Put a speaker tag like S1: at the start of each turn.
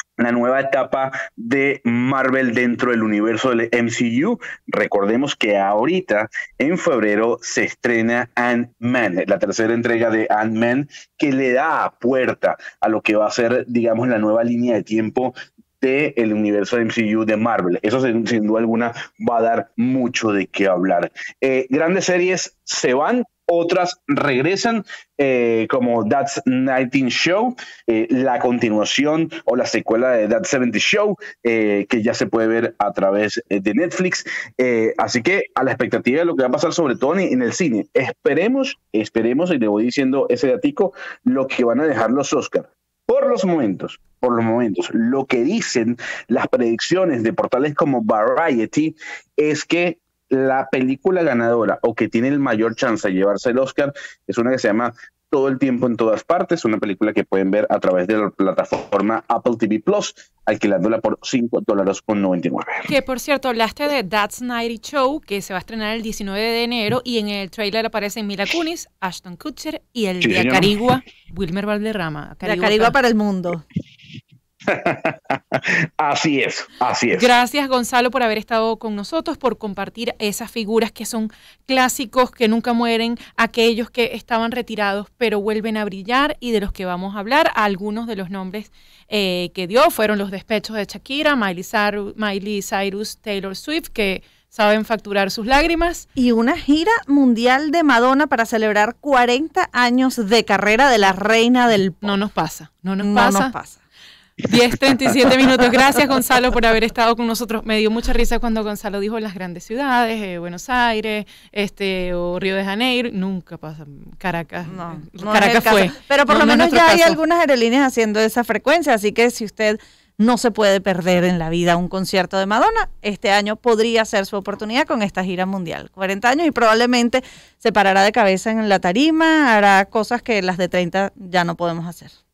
S1: la nueva etapa de Marvel dentro del universo del MCU. Recordemos que ahorita, en febrero, se estrena Ant-Man, la tercera entrega de Ant-Man, que le da puerta a lo que va a ser, digamos, la nueva línea de tiempo el universo MCU de Marvel. Eso sin, duda alguna va a dar mucho de qué hablar. Eh, grandes series se van, otras regresan, eh, como That's 19 Show, eh, la continuación o la secuela de That 70 Show, que ya se puede ver a través de Netflix. así que a la expectativa de lo que va a pasar, sobre todo en, el cine, esperemos, esperemos, y le voy diciendo ese datico, lo que van a dejar los Oscars. Por los momentos, por los momentos, lo que dicen las predicciones de portales como Variety es que la película ganadora o que tiene el mayor chance de llevarse el Oscar es una que se llama todo el tiempo en todas partes, una película que pueden ver a través de la plataforma Apple TV Plus, alquilándola por 5 dólares con 99.
S2: Que por cierto, hablaste de That's Nighty Show, que se va a estrenar el 19 de enero, y en el trailer aparecen Mila Kunis, Ashton Kutcher y el de Carigua, Wilmer Valderrama.
S3: La Carigua para el mundo.
S1: así es, así es.
S2: Gracias Gonzalo por haber estado con nosotros, por compartir esas figuras que son clásicos, que nunca mueren, aquellos que estaban retirados pero vuelven a brillar y de los que vamos a hablar. Algunos de los nombres eh, que dio fueron los despechos de Shakira, Miley Cyrus, Miley Cyrus, Taylor Swift, que saben facturar sus lágrimas.
S3: Y una gira mundial de Madonna para celebrar 40 años de carrera de la reina del
S2: No nos pasa, no nos pasa. No nos pasa. 10.37 minutos. Gracias, Gonzalo, por haber estado con nosotros. Me dio mucha risa cuando Gonzalo dijo las grandes ciudades, eh, Buenos Aires, este, o Río de Janeiro. Nunca pasa. Caracas. No, Caracas fue.
S3: Pero por lo menos ya hay algunas aerolíneas haciendo esa frecuencia, así que si usted no se puede perder en la vida un concierto de Madonna. Este año podría ser su oportunidad con esta gira mundial. 40 años y probablemente se parará de cabeza en la tarima, hará cosas que las de 30 ya no podemos hacer.